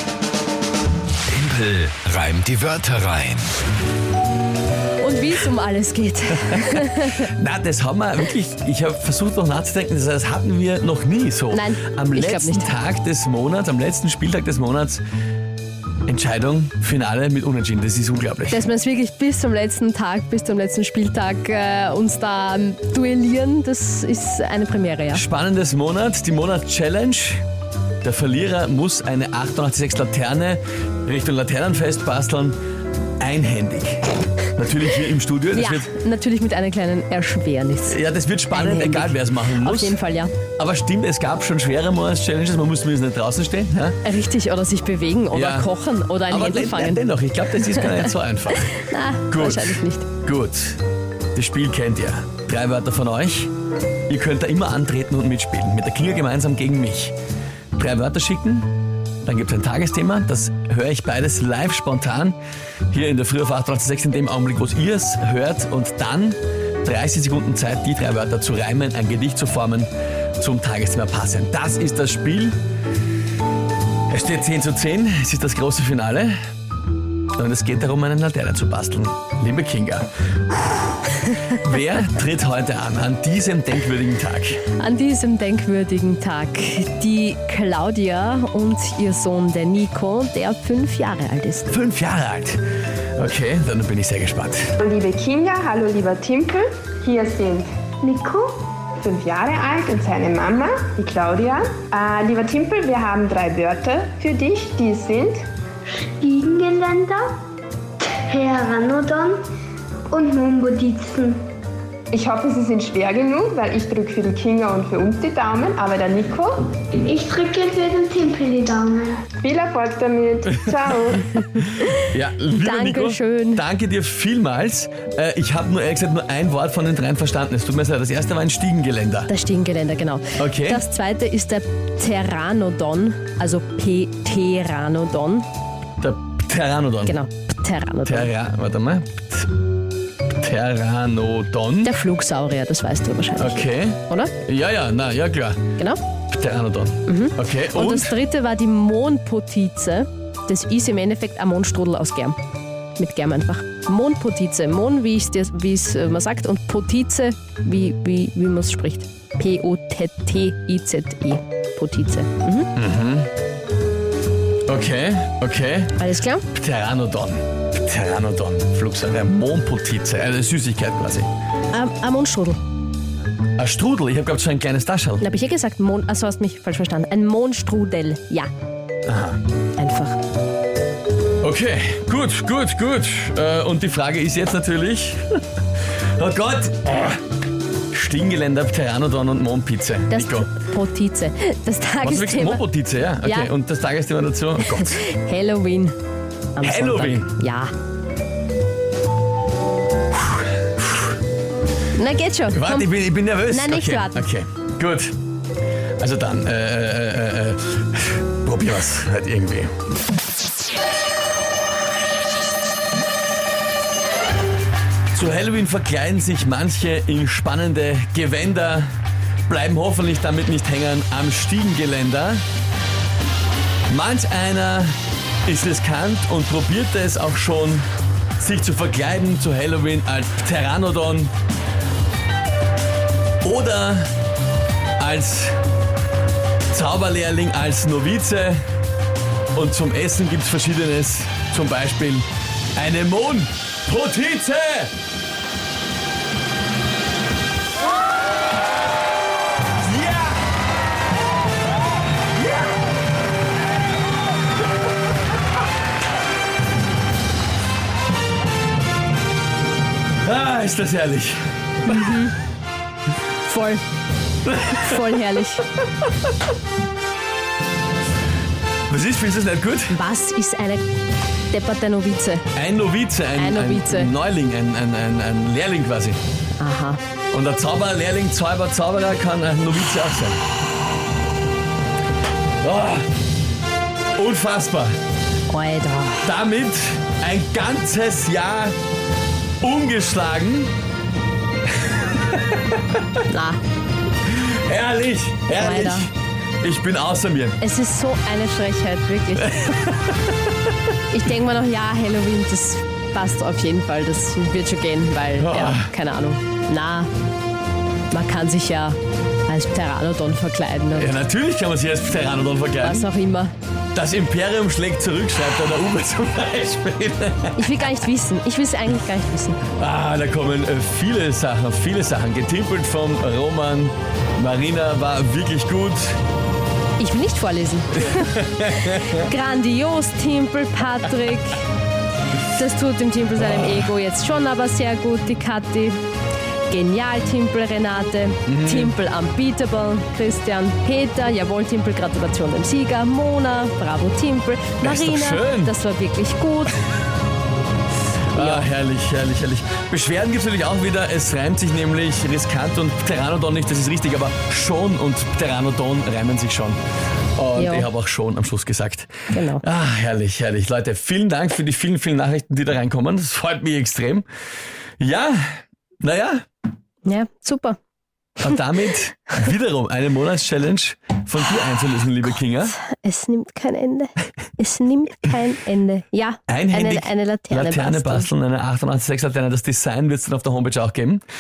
Tempel reimt die Wörter rein. Und wie es um alles geht. Na, das haben wir wirklich, ich habe versucht noch nachzudenken, das, das hatten wir noch nie so. Nein, am ich glaub letzten nicht. Tag des Monats, am letzten Spieltag des Monats, Entscheidung, Finale mit Unentschieden, das ist unglaublich. Dass wir es wirklich bis zum letzten Tag, bis zum letzten Spieltag äh, uns da ähm, duellieren, das ist eine Premiere, ja. Spannendes Monat, die Monat-Challenge. Der Verlierer muss eine 886 Laterne Richtung Laternenfest basteln, einhändig. Natürlich hier im Studio. Das Ja, wird, natürlich mit einer kleinen Erschwernis. ja, das wird spannend, Einhändig. egal wer es machen muss. Auf jeden Fall, ja. Aber stimmt, es gab schon schwere Monats-Challenges, man muss zumindest nicht draußen stehen. Ja? Richtig, oder sich bewegen oder Ja. kochen oder ein Aber Händel den, fangen. dennoch, ich glaube, das ist gar nicht so einfach. Na, Gut. wahrscheinlich nicht. Gut, das Spiel kennt ihr. Drei Wörter von euch. Ihr könnt da immer antreten und mitspielen. Mit der Kinga gemeinsam gegen mich. Drei Wörter schicken, dann gibt es ein Tagesthema. Das höre ich beides live spontan. Hier in der Früh auf 886 in dem Augenblick, wo ihr es hört. Und dann 30 Sekunden Zeit, die drei Wörter zu reimen, ein Gedicht zu formen, zum Tagesthema passend. Das ist das Spiel. Es steht 10 zu 10. Es ist das große Finale. Und es geht darum, eine Laterne zu basteln. Liebe Kinga, wer tritt heute an, an diesem denkwürdigen Tag? An diesem denkwürdigen Tag die Claudia und ihr Sohn, der Nico, der fünf Jahre alt ist. Fünf Jahre alt. Okay, dann bin ich sehr gespannt. Hallo liebe Kinder, hallo lieber Timpel. Hier sind Nico, fünf Jahre alt und seine Mama, die Claudia. Äh, lieber Timpel, wir haben drei Wörter für dich, die sind Fliegengeländer, Pteranodon und Mumbodizen. ich hoffe, sie sind schwer genug, weil ich drücke für die Kinder und für uns die Daumen, aber der Nico, Ich drücke für den Timpel die Daumen. viel Erfolg damit. Ciao. Ja, lieber Dankeschön. Nico, danke dir vielmals. Äh, ich habe nur ehrlich gesagt nur ein Wort von den dreien verstanden. Es tut mir sehr leid. Das erste war ein Stiegengeländer. Das Stiegengeländer, genau. Okay. Das zweite ist der Pteranodon, also Pteranodon. Der Pteranodon. Genau, Pteranodon. Ptera, warte mal. Pteranodon. der Flugsaurier, das weißt du wahrscheinlich. Okay. Oder? Ja, ja, na, ja klar. Genau. Pteranodon. Okay, Mhm. Und, und? das dritte war die Mondpotize. Das ist im Endeffekt ein Mondstrudel aus Germ. Mit Germ einfach. Mondpotize. Mon, wie es dir- wie es äh, man sagt, und Potize, wie, wie, wie man es spricht. P-O-T-T-I-Z-E. Potize. Mhm. okay, okay. Alles klar? Pteranodon. Pteranodon. Flugsaurier. Mohnpotize. Eine Süßigkeit quasi. Ein, ein Mondstrudel. Ein Strudel. Ich habe gehabt so ein kleines Taschel. Habe ich ja gesagt, Mond. Achso, hast mich falsch verstanden. Ein Mondstrudel. Ja. Aha. Einfach. Okay. Gut, gut, gut. Äh, und die Frage ist jetzt natürlich... oh Gott. Oh. Stingeländer, Pteranodon und Mohnpizza. Das Nico. Potize. Das Was wirklich? Tagesthema. Mohnpotize, ja. Okay. Ja. Und das Tagesthema dazu? Oh Gott. Halloween. Am Halloween? Sonntag. Ja. Na, geht schon. Komm. Warte, ich bin, ich bin nervös. Nein, nicht okay. warten. Okay, gut. Also dann, äh, äh, äh, äh, probieren wir's halt irgendwie. Zu Halloween verkleiden sich manche in spannende Gewänder, bleiben hoffentlich damit nicht hängen am Stiegengeländer. Manch einer ist riskant und probierte es auch schon, sich zu verkleiden zu Halloween als Pteranodon oder als Zauberlehrling, als Novize. Und zum Essen gibt's verschiedenes. Zum Beispiel eine Mohnpotize. Ja! Ah, ist das herrlich. Voll. Voll herrlich. Was ist, findest du das nicht gut? Was ist eine depperte Novize? Ein Novize, ein, Ein Novize. ein Neuling, ein, ein, ein, ein Lehrling quasi. Aha. Und ein Zauberer, Lehrling, Zauberer, Zauberer kann ein Novize auch sein. Oh, unfassbar. Alter. Damit ein ganzes Jahr ungeschlagen. Na, Herrlich, herrlich. Alter. Ich bin außer mir. Es ist so eine Frechheit, wirklich. ich denke mir noch, ja, Halloween, das passt auf jeden Fall, das wird schon gehen, weil, Ah. ja, keine Ahnung. Na, man kann sich ja als Pteranodon verkleiden und Ja, natürlich kann man sich als Pteranodon verkleiden. was auch immer. Das Imperium schlägt zurück, schreibt an der Uwe zum Beispiel. Ich will gar nicht wissen. Ich will es eigentlich gar nicht wissen. Ah, da kommen äh, viele Sachen, viele Sachen. Getimpelt vom Roman. Marina war wirklich gut. Ich will nicht vorlesen. Grandios, Timpel, Patrick. Das tut dem Timpel seinem Ego jetzt schon aber sehr gut, die Kathi. Genial, Timpel, Renate. Mhm. Timpel, unbeatable. Christian, Peter. Jawohl, Timpel, Gratulation dem Sieger. Mona, bravo, Timpel. Das ist Marina, doch schön. das war wirklich gut. Ah, herrlich, herrlich, herrlich. Beschwerden gibt es natürlich auch wieder. Es reimt sich nämlich riskant und Pteranodon nicht, das ist richtig, aber schon und Pteranodon reimen sich schon. Und Ja. ich habe auch schon am Schluss gesagt. Genau. Ah, herrlich, herrlich. Leute, vielen Dank für die vielen, vielen Nachrichten, die da reinkommen. Das freut mich extrem. Ja, naja, Ja, super. und damit wiederum eine Monatschallenge von dir einzulösen, liebe Oh Kinga. Es nimmt kein Ende. Es nimmt kein Ende. Ja, Einhändig eine, eine Laterne, Laterne basteln. basteln, eine 886 Laterne. Das Design wird es dann auf der Homepage auch geben.